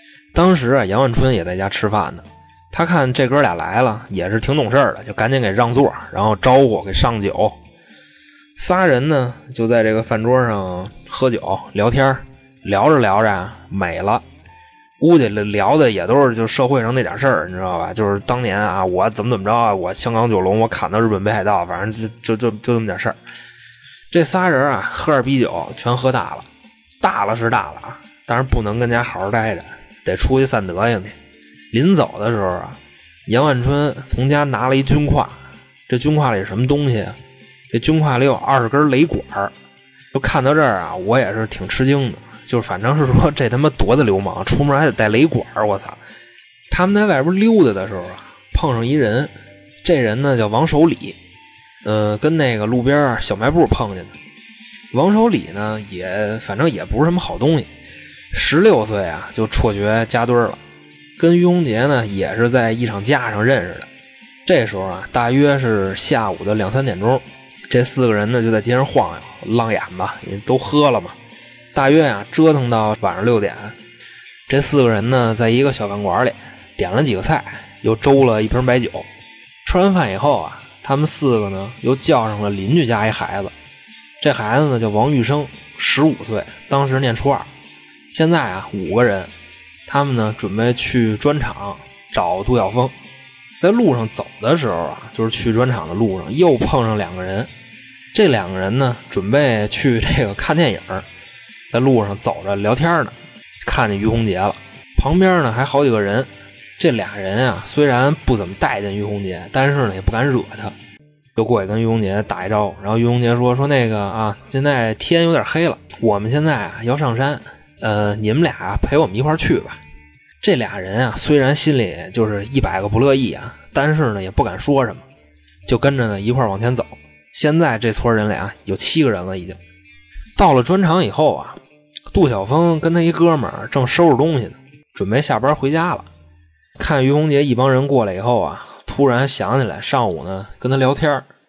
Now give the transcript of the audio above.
当时啊，杨万春也在家吃饭呢。他看这哥俩来了，也是挺懂事儿的，就赶紧给让座，然后招呼给上酒。仨人呢就在这个饭桌上喝酒聊天儿，聊着聊着啊美了，估计聊的也都是就社会上那点事儿，你知道吧？就是当年啊，我怎么怎么着啊，我香港九龙，我砍到日本北海道，反正就就就就这么点事儿。这仨人啊，喝点啤酒全喝大了，大了是大了啊，但是不能跟家好好待着，得出去散德行去。临走的时候啊，杨万春从家拿了一军挎，这军挎里是什么东西啊？这军挎里有二十根雷管儿。就看到这儿啊，我也是挺吃惊的，就是反正是说这他妈多大流氓，出门还得带雷管儿，我操！他们在外边溜达的时候啊，碰上一人，这人呢叫王守礼，嗯、跟那个路边小卖部碰见的。王守礼呢，也反正也不是什么好东西，十六岁啊就辍学扎堆儿了，跟于洪杰呢也是在一场架上认识的。这时候啊，大约是下午的两三点钟，这四个人呢就在街上晃悠，浪眼子，因为都喝了嘛。大约啊折腾到晚上六点，这四个人呢在一个小饭馆里点了几个菜，又周了一瓶白酒。吃完饭以后啊，他们四个呢又叫上了邻居家一孩子，这孩子呢叫王玉生，十五岁，当时念初二。现在啊五个人，他们呢准备去砖厂找杜晓峰。在路上走的时候啊，就是去砖厂的路上，又碰上两个人。这两个人呢，准备去这个看电影儿，在路上走着聊天呢，看见于洪杰了。旁边呢还好几个人，这俩人啊虽然不怎么待见于洪杰，但是呢也不敢惹他，就过去跟于洪杰打一招呼。然后于洪杰说：“说那个啊，现在天有点黑了，我们现在啊要上山，呃，你们俩陪我们一块儿去吧。”这俩人啊，虽然心里就是一百个不乐意啊，但是呢也不敢说什么，就跟着呢一块儿往前走。现在这村人里啊有七个人了，已经到了砖厂以后啊，杜晓峰跟他一哥们儿正收拾东西呢，准备下班回家了。看于洪杰一帮人过来以后啊，突然想起来上午呢跟他聊天儿，